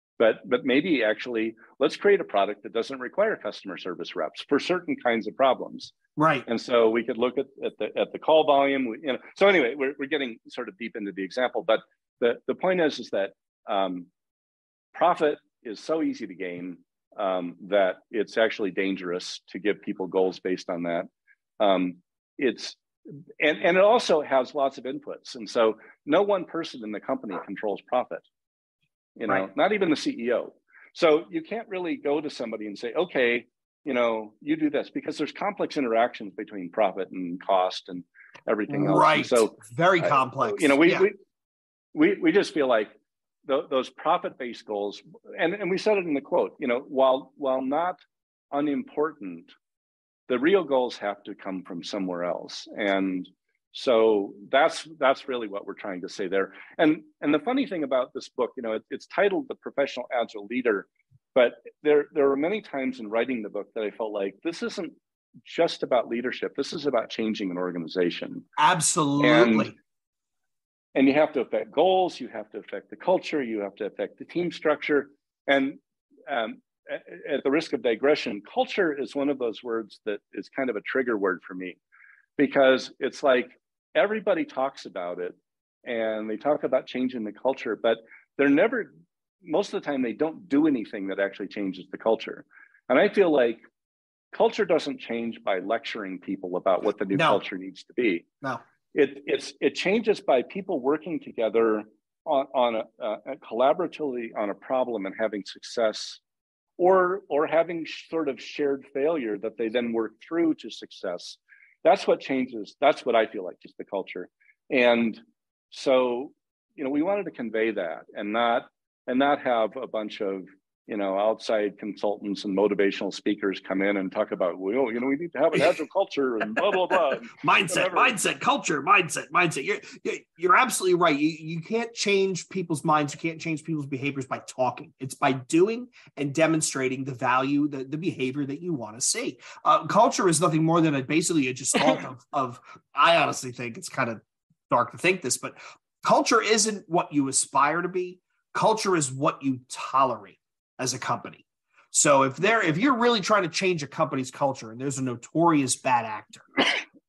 but but maybe actually let's create a product that doesn't require customer service reps for certain kinds of problems. Right. And so we could look at, at the at the call volume you know. So anyway we're, we're getting sort of deep into the example but the the point is is that um, profit is so easy to gain um, that it's actually dangerous to give people goals based on that. Um, it's and, and it also has lots of inputs and so no one person in the company controls profit you know, right. not even the CEO. So you can't really go to somebody and say, okay, you know, you do this because there's complex interactions between profit and cost and everything else. Right. And so very uh, complex. you know, we, yeah. we, we, we just feel like th- those profit-based goals, and, and we said it in the quote, you know, while, while not unimportant, the real goals have to come from somewhere else. And so that's that's really what we're trying to say there. And and the funny thing about this book, you know, it, it's titled "The Professional Agile Leader," but there there were many times in writing the book that I felt like this isn't just about leadership. This is about changing an organization. Absolutely. And, and you have to affect goals. You have to affect the culture. You have to affect the team structure. And um, at the risk of digression, culture is one of those words that is kind of a trigger word for me because it's like everybody talks about it and they talk about changing the culture, but they're never, most of the time, they don't do anything that actually changes the culture. And I feel like culture doesn't change by lecturing people about what the new no. culture needs to be. No. It, it's, it changes by people working together on, on a, a collaboratively on a problem and having success or or having sort of shared failure that they then work through to success that's what changes. That's what I feel like, just the culture. And so, you know, we wanted to convey that and not and not have a bunch of you know, outside consultants and motivational speakers come in and talk about, well, you know, we need to have an agile culture and blah blah blah. mindset, whatever. mindset, culture, mindset, mindset. You're you're absolutely right. You you can't change people's minds. You can't change people's behaviors by talking. It's by doing and demonstrating the value, the, the behavior that you want to see. Uh, culture is nothing more than a basically a just of of. I honestly think it's kind of dark to think this, but culture isn't what you aspire to be. Culture is what you tolerate as a company. So if they're if you're really trying to change a company's culture and there's a notorious bad actor,